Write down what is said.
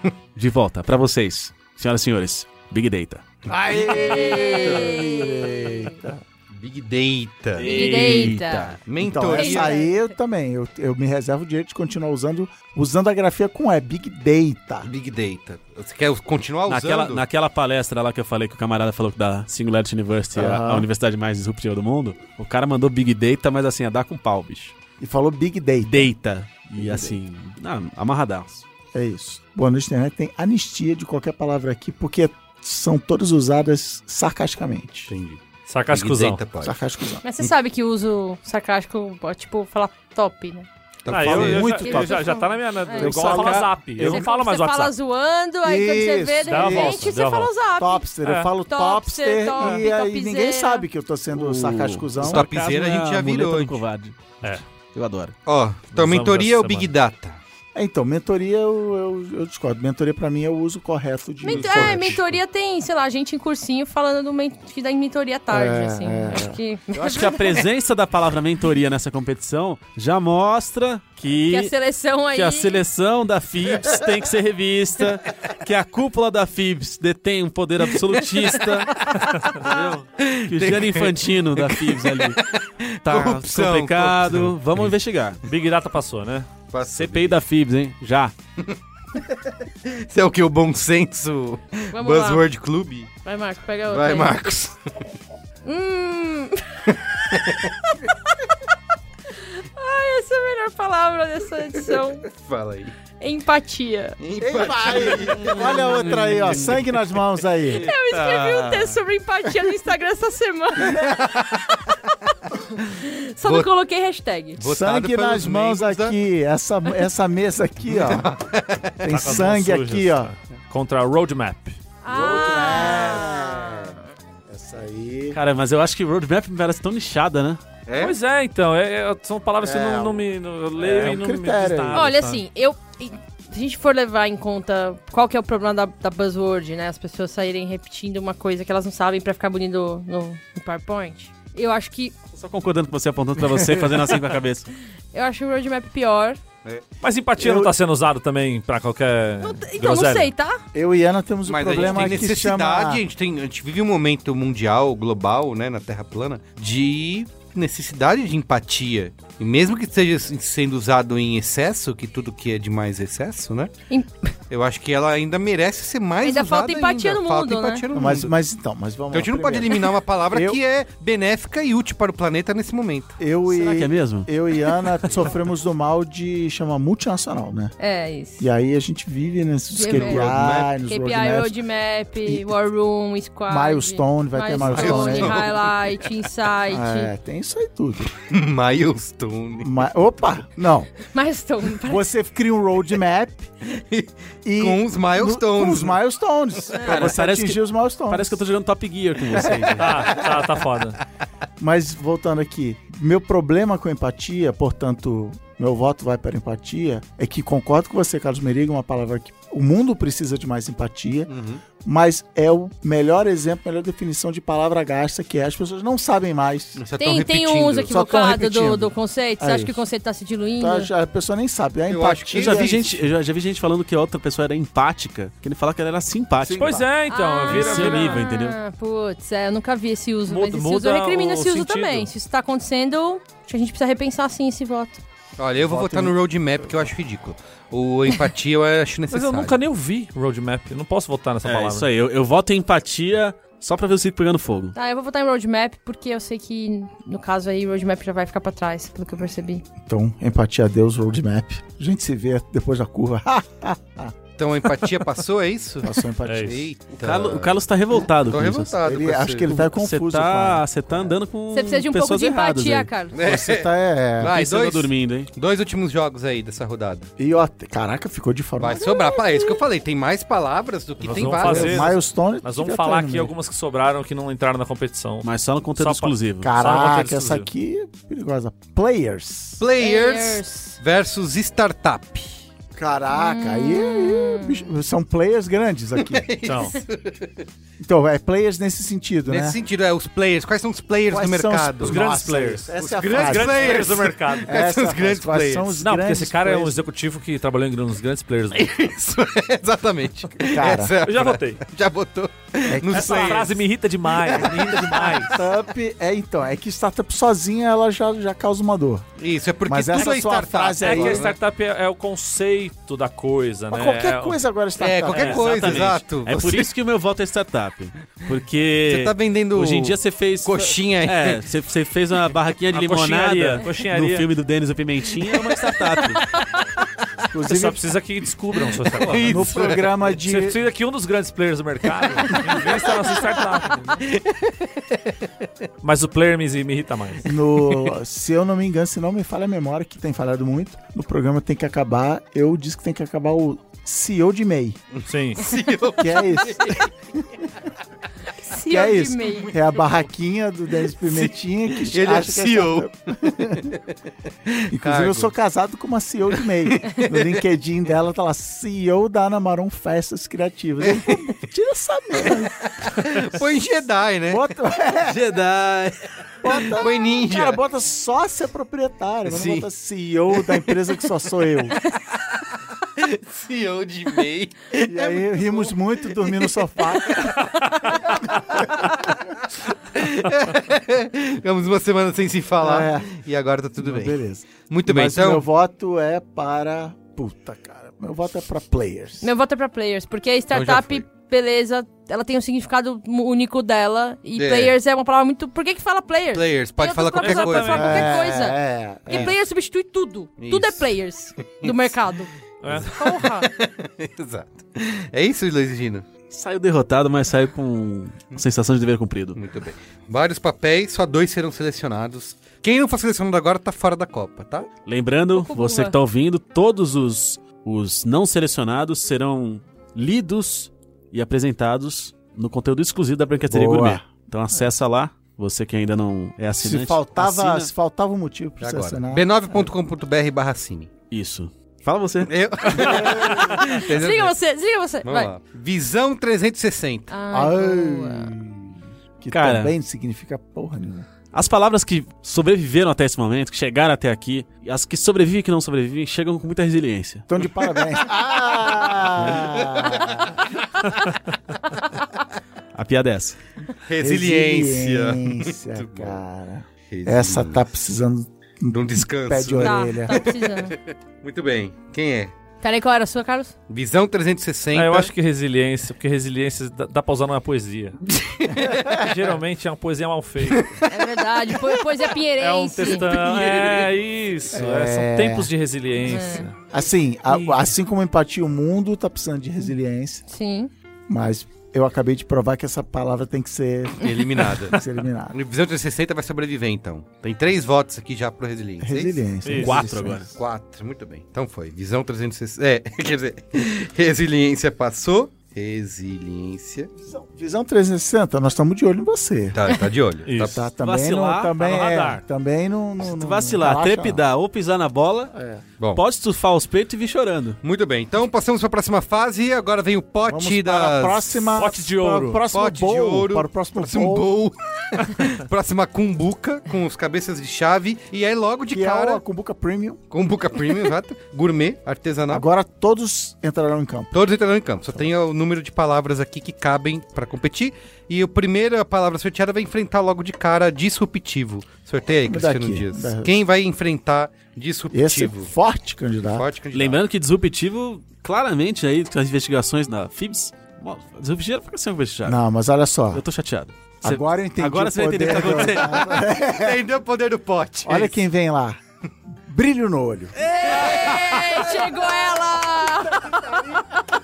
De volta, pra vocês, senhoras e senhores, Big Data. Big Data. Direita. Então, Mentoria. essa aí eu também. Eu, eu me reservo o direito de continuar usando, usando a grafia com E, Big Data. Big Data. Você quer continuar Naquela, usando? naquela palestra lá que eu falei que o camarada falou que da Singularity University, é a- a, Aham. universidade mais disruptiva do mundo, o cara mandou Big Data, mas assim, a dar com pau, bicho. E falou Big Data. Data. E assim, ah, amarradaço. É isso. Bom, na internet tem anistia de qualquer palavra aqui, porque são todas usadas sarcasticamente. Entendi. Big Sarcascuzão. Data pode. Sarcasticamente. Mas você sabe que uso sarcástico, ó, tipo, falar top, né? Então, Ah, fala eu, aí. eu Muito já, top. eu já, já tá na minha. Na, É, igual eu eu falo saca- zap. Eu, eu- não falo mais você fala WhatsApp. zoando, aí quando você vê, Isso, de dá a repente, volta, você dá a fala volta. zap. Topster, É. eu falo topster, Topster, top, e aí topzera. ninguém sabe que eu tô Uh, sendo sarcasticuzão. Os topzera a gente já virou, ah, muleta do hein? covarde. É. Eu adoro. Ó, então Usamos mentoria é essa o Big Data. É, então, mentoria eu, eu, eu discordo. Mentoria pra mim é o uso correto de. Mento- é, mentoria tem, sei lá, gente em cursinho falando do men- que dá em mentoria tarde, É, assim. é. Acho que, Eu acho que a presença da palavra mentoria nessa competição já mostra que, que a seleção aí. que a seleção da FIBS tem que ser revista, que a cúpula da FIBS detém um poder absolutista. entendeu? Que o Gianni Infantino da FIBS ali tá Corrupção, complicado. Vamos investigar. Big Data passou, né? CPI da FIBS, hein? Já. Isso é o que? O bom senso Vamos lá. Buzzword Club? Vai, Marco, pega outra. Vai, aí. Marcos. Hum. Ai, essa é a melhor palavra dessa edição. Fala aí. Empatia. É. Olha a outra aí, ó. Sangue nas mãos aí. Eu escrevi um texto sobre empatia no Instagram essa semana. Só não Vou- coloquei hashtag. Votado sangue pelos nas mãos membros da- Tá aqui. Essa, essa mesa aqui, ó. Tem sangue aqui, ó. Contra a Roadmap. Ah! Essa aí. Cara, mas eu acho que roadmap me parece tão nichada, né? É? Pois é, então. é- é- são palavras que eu não, não me. não- eu leio É e um não me critério. diz nada, Olha, sabe? assim, eu. Se a gente for levar em conta qual que é o problema da, da buzzword, né? As pessoas saírem repetindo uma coisa que elas não sabem pra ficar bonito no, no PowerPoint. Eu acho que. Tô só concordando com você, apontando pra você e fazendo assim com a cabeça. Eu acho o roadmap pior. Mas empatia não Eu- tá sendo usado também pra qualquer. Não t- então, não groselha? sei, tá? Eu e Ana temos um Mas a gente problema tem que necessidade, chama. a, gente tem, a gente vive um momento mundial, global, né, na Terra plana, de necessidade de empatia. E mesmo que esteja sendo usado em excesso, que tudo que é demais é excesso, né? Em- Eu acho que ela ainda merece ser mais Ainda usada falta empatia ainda. no Falta mundo, né? empatia no Mas, mundo. mas então, mas vamos Então a gente lá, não pode primeiro. eliminar uma palavra Eu- que é benéfica e útil para o planeta nesse momento. Eu Será que é e, mesmo? eu e Ana sofremos do mal de chamar multinacional, né? É isso. E aí a gente vive né, nesses Vive. KPI, nos KPI, roadmaps, roadmap, E- War Room, Squad. Milestone, vai ter milestone, Milestone. aí. Highlight, Insight. É, tem isso aí tudo. Milestone. Ma- opa, não. Milestone. Você cria um roadmap e Com os milestones. no- com os milestones. Pra você né? É. parece atingir que- os milestones. Parece que eu tô jogando Top Gear com vocês. né? Tá, tá, tá foda. Mas voltando aqui, meu problema com empatia, portanto, meu voto vai para empatia, é que concordo com você, Carlos Merigo, uma palavra que o mundo precisa de mais empatia, Uhum. mas é o melhor exemplo, melhor definição de palavra gasta que é as pessoas não sabem mais. Só é tão Tem, tem repetindo. um uso Só tão equivocado do, repetindo. do conceito? Você É acha que o isso. conceito tá se diluindo? Tá? Já- a pessoa nem sabe. A Eu empatia acho que Eu já, É vi isso. gente, eu já- já vi gente falando que a outra pessoa era empática, que ele falava que ela era simpática. Pois é, então. Ah, vira, Esse vira- nível, entendeu? Putz, é, eu nunca vi esse uso, Muda- mas esse uso eu muda recrimino o esse uso sentido. também. Se isso tá acontecendo, acho que a gente precisa repensar sim esse voto. Olha, eu vou Voto votar em- no roadmap, que eu acho ridículo. O empatia eu acho Mas necessário. eu nunca nem ouvi roadmap. Eu não posso votar nessa É palavra. isso aí, eu, eu voto em empatia só pra ver o circo pegando fogo. Tá, eu vou votar em roadmap, porque eu sei que, no caso aí, roadmap já vai ficar pra trás, pelo que eu percebi. Então, empatia a Deus, roadmap. A gente se vê depois da curva. Então a empatia passou, é isso? Passou a empatia. É isso. Eita. O Carlos, o Carlos tá revoltado Tô com isso. revoltado. Ele- com esse- acho que ele tá Você confuso. tá, cara. você tá andando com Você precisa de um pessoas pouco de erradas empatia, aí. Carlos. Você tá, é... Vai, Quem você anda dois, dormindo, hein? dois últimos jogos aí dessa rodada. E ó, te- caraca, ficou de forma... Vai sobrar. Pá, é isso que eu falei. Tem mais palavras do que Nós tem vamos várias. fazer. Milestone... Nós vamos devia falar estar no aqui meio. algumas que sobraram que não entraram na competição. Mas só no conteúdo Só pra- exclusivo. Só no Caraca, conteúdo essa aqui é perigosa. Players. Players versus startup. Caraca, aí, aí, Hum. bicho, são players grandes aqui. Então, então, é players nesse sentido, Nesse né? sentido, é os players. Quais são os players Quais do são mercado? os grandes Nossa, players. essa os é a grandes, frase. grandes players do Essa- mercado. Quais são Essa os grandes frase, quais players? É, são os Não, porque grandes esse cara é um players? executivo que trabalhou em nos grandes players. do- Isso, exatamente. Cara. Essa é a Eu já fra- votei. Já botou. É nos Essa players. frase me irrita demais, me irrita demais. Startup, é então, é que startup sozinha ela já, já causa uma dor. Isso, é porque Mas essa tudo é sua startup. frase É aí, que agora, a né? startup é, é o conceito da coisa, Mas né? qualquer É o- coisa agora é startup. É, qualquer É, coisa, Exatamente. exato. É por Você- isso que o meu voto é startup. Porque. Você tá vendendo é Hoje em dia você fez. coxinha aí. É, você, você fez uma barraquinha de A limonada coxinharia, coxinharia. no filme do Denis e Pimentinha, é uma startup. Você só Inclusive, precisa que descubram sua startup. no programa Você de. precisa que um dos grandes players do mercado invista na sua startup. entendeu? Mas o player me, me irrita mais. No, se eu não me engano, se não me falha a memória, que tem falhado muito, no programa tem que acabar. Eu disse que tem que acabar o CEO de MEI. Sim. Que é isso. CEO que é de isso. MEI. É a barraquinha do Denis Pimentinha que Ele é acha que CEO. Inclusive, Cargo. eu sou casado com uma CEO de MEI. No LinkedIn dela tá lá, CEO da Ana Maron Festas Criativas. Eu, pô, Tira essa merda. Põe Jedi, né? Bota, Jedi. bota, Põe Ninja. cara, bota sócia proprietária. Não Sim. bota CEO da empresa que só sou eu. CEO de MEI. E aí rimos muito, dormi no sofá. Ficamos uma semana sem se falar É. e agora tá tudo bem. Beleza. Muito bem, Mas o meu então. voto é para... Puta, cara. Meu voto é para players. Meu voto é pra players, porque a startup, Então já beleza, ela tem um significado mu- único dela. E É. players é uma palavra muito. Por que, que fala players? Players, pode Eu falar tô qualquer falando coisa. pra qualquer coisa. É, Porque é. players substitui tudo. Tudo é Isso. players do mercado. É. Porra. Exato. É isso, Luiz Gino? Saiu derrotado, mas saiu com Hum. sensação de dever cumprido. Muito bem. Vários papéis, só dois serão selecionados. Quem não for selecionado agora tá fora da Copa, tá? Lembrando, Cucu você Bula. que tá ouvindo, todos os, os não selecionados serão lidos e apresentados no conteúdo exclusivo da Brancateria Boa. Gourmet. Então acessa lá, você que ainda não é assinante. Se faltava, assina. se faltava um motivo pra Já você agora. assinar. b9.com.br barra cine. Isso. Fala você. Eu... Entendeu? desliga você, desliga você. Vamos Vai. lá. Visão 360. Ah, boa. Ai, que Cara. também não significa porra nenhuma. As palavras que sobreviveram até esse momento, que chegaram até aqui, e as que sobrevivem e que não sobrevivem, chegam com muita resiliência. Então, de parabéns. Ah! A piada é essa. Resiliência. Resiliência, Muito bom. cara. Essa tá precisando Não de pé de descanso. Tá, orelha. tá precisando. Muito bem. Quem é? Peraí, qual era a sua, Carlos? Visão 360. Ah, eu acho que resiliência, porque resiliência dá, dá pra usar numa poesia. Geralmente é uma poesia mal feita. É verdade, po- poesia pinheirense. É um textão. É isso. é, são tempos de resiliência. Assim, a- Ih. assim como empatia o mundo tá precisando de resiliência, Sim. mas eu acabei de provar que essa palavra tem que ser, Eliminada. tem que ser eliminada. Visão 360 vai sobreviver, então. Tem três votos aqui já pro Resiliência. é isso? Resiliência. Isso. Quatro resiliência. agora. Quatro, muito bem. Então foi. Visão 360. É, quer dizer, resiliência passou. Resiliência. Visão- Visão 360, nós estamos de olho em você. Tá, tá de olho. Isso. Tá- Tá, também Vacilar, não, tá também no é, radar. também não, não, Se tu não- vacilar, não relaxa, trepidar ou pisar na bola, Bom, pode estufar os peitos e vir chorando. muito bem. Então passamos para a próxima fase e agora vem o não. Vamos pote para da a próxima Pote de ouro. Para o próximo Pote de bowl, ouro. Para o próximo, Próximo bowl, Assim, um bowl. Próxima cumbuca com os cabeças de chave. E aí logo de que é cara, o Cumbuca Premium. cumbuca premium, exato. Gourmet, artesanal. Agora todos entrarão em campo. Todos entrarão em campo. Só tem o número de palavras aqui que cabem pra competir. E o primeiro, a palavra sorteada vai enfrentar logo de cara disruptivo. Sorteia aí, Cristiano Daqui, Dias. da- Quem vai enfrentar Esse é disruptivo? forte candidato. Forte candidato. Lembrando que disruptivo, claramente aí, com as investigações da FIBS, bom, disruptivo fica sem investigado. Não, mas olha só. Eu tô chateado. Cê- Agora eu entendi. Agora o você vai entender o que tá poder do- acontecendo. Entendeu o poder do pote. Olha quem vem lá. Brilho no olho. É, Ei, chegou ela!